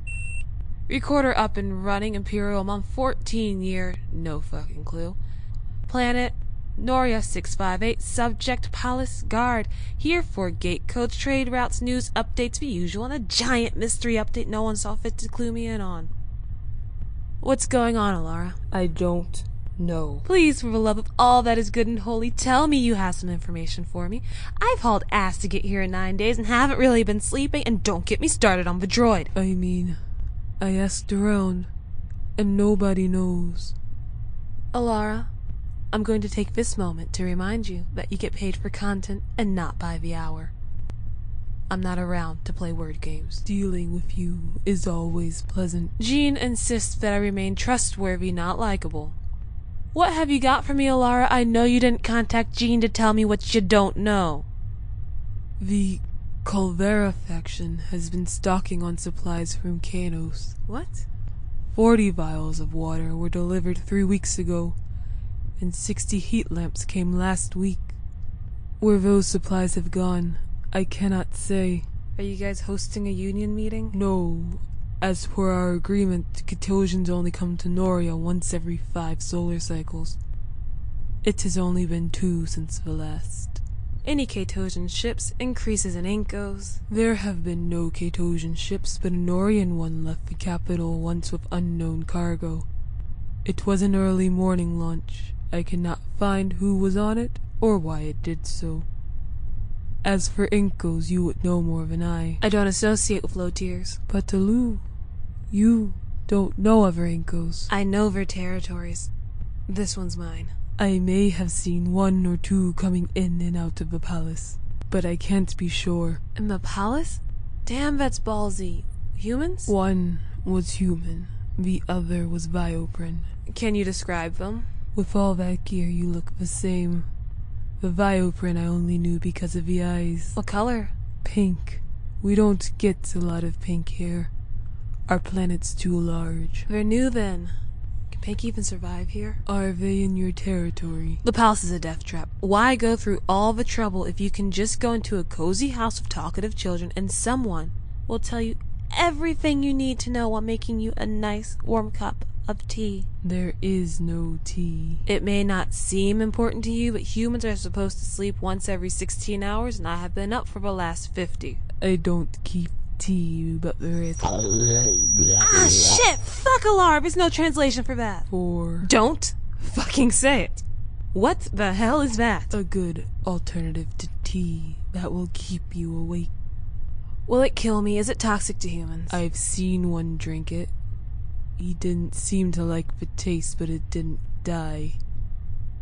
Recorder up and running, Imperial Mom 14 year, no fucking clue. Planet, Noria 658, subject Palace Guard. Here for gate codes, trade routes, news updates, the usual, and a giant mystery update no one saw fit to clue me in on. What's going on, Alara? I don't know. Please, for the love of all that is good and holy, tell me you have some information for me. I've hauled ass to get here in nine days and haven't really been sleeping, and don't get me started on the droid. I mean, I asked around, and nobody knows. Alara, I'm going to take this moment to remind you that you get paid for content and not by the hour. I'm not around to play word games. Dealing with you is always pleasant. Jean insists that I remain trustworthy, not likable. What have you got for me, Alara? I know you didn't contact Jean to tell me what you don't know. The Calvera faction has been stocking on supplies from Kanos. What? Forty vials of water were delivered three weeks ago, and sixty heat lamps came last week. Where those supplies have gone, I cannot say. Are you guys hosting a union meeting? No, as per our agreement, Catosians only come to Noria once every five solar cycles. It has only been two since the last. Any Katosian ships, increases in Inkos. There have been no Catosian ships, but a Norian one left the capital once with unknown cargo. It was an early morning launch. I cannot find who was on it or why it did so. As for Inkos, you would know more than I. I don't associate with low tiers. But Talu, you don't know of her Inkos. I know their territories. This one's mine. I may have seen one or two coming in and out of the palace, but I can't be sure. And the palace? Damn, that's ballsy. Humans? One was human, the other was Vioprin. Can you describe them? With all that gear, you look the same. The Vioprin I only knew because of the eyes. What color? Pink. We don't get a lot of pink here. Our planet's too large. They're new then. Can Pink even survive here? Are they in your territory? The palace is a death trap. Why go through all the trouble if you can just go into a cozy house of talkative children and someone will tell you everything you need to know while making you a nice warm cup of tea? There is no tea. It may not seem important to you, but humans are supposed to sleep once every 16 hours, and I have been up for the last 50. I don't keep tea, but there is Ah, shit! Fuck alarm! There's no translation for that. for Don't fucking say it. What the hell is that? a good alternative to tea that will keep you awake. Will it kill me? Is it toxic to humans? I've seen one drink it. He didn't seem to like the taste, but it didn't die.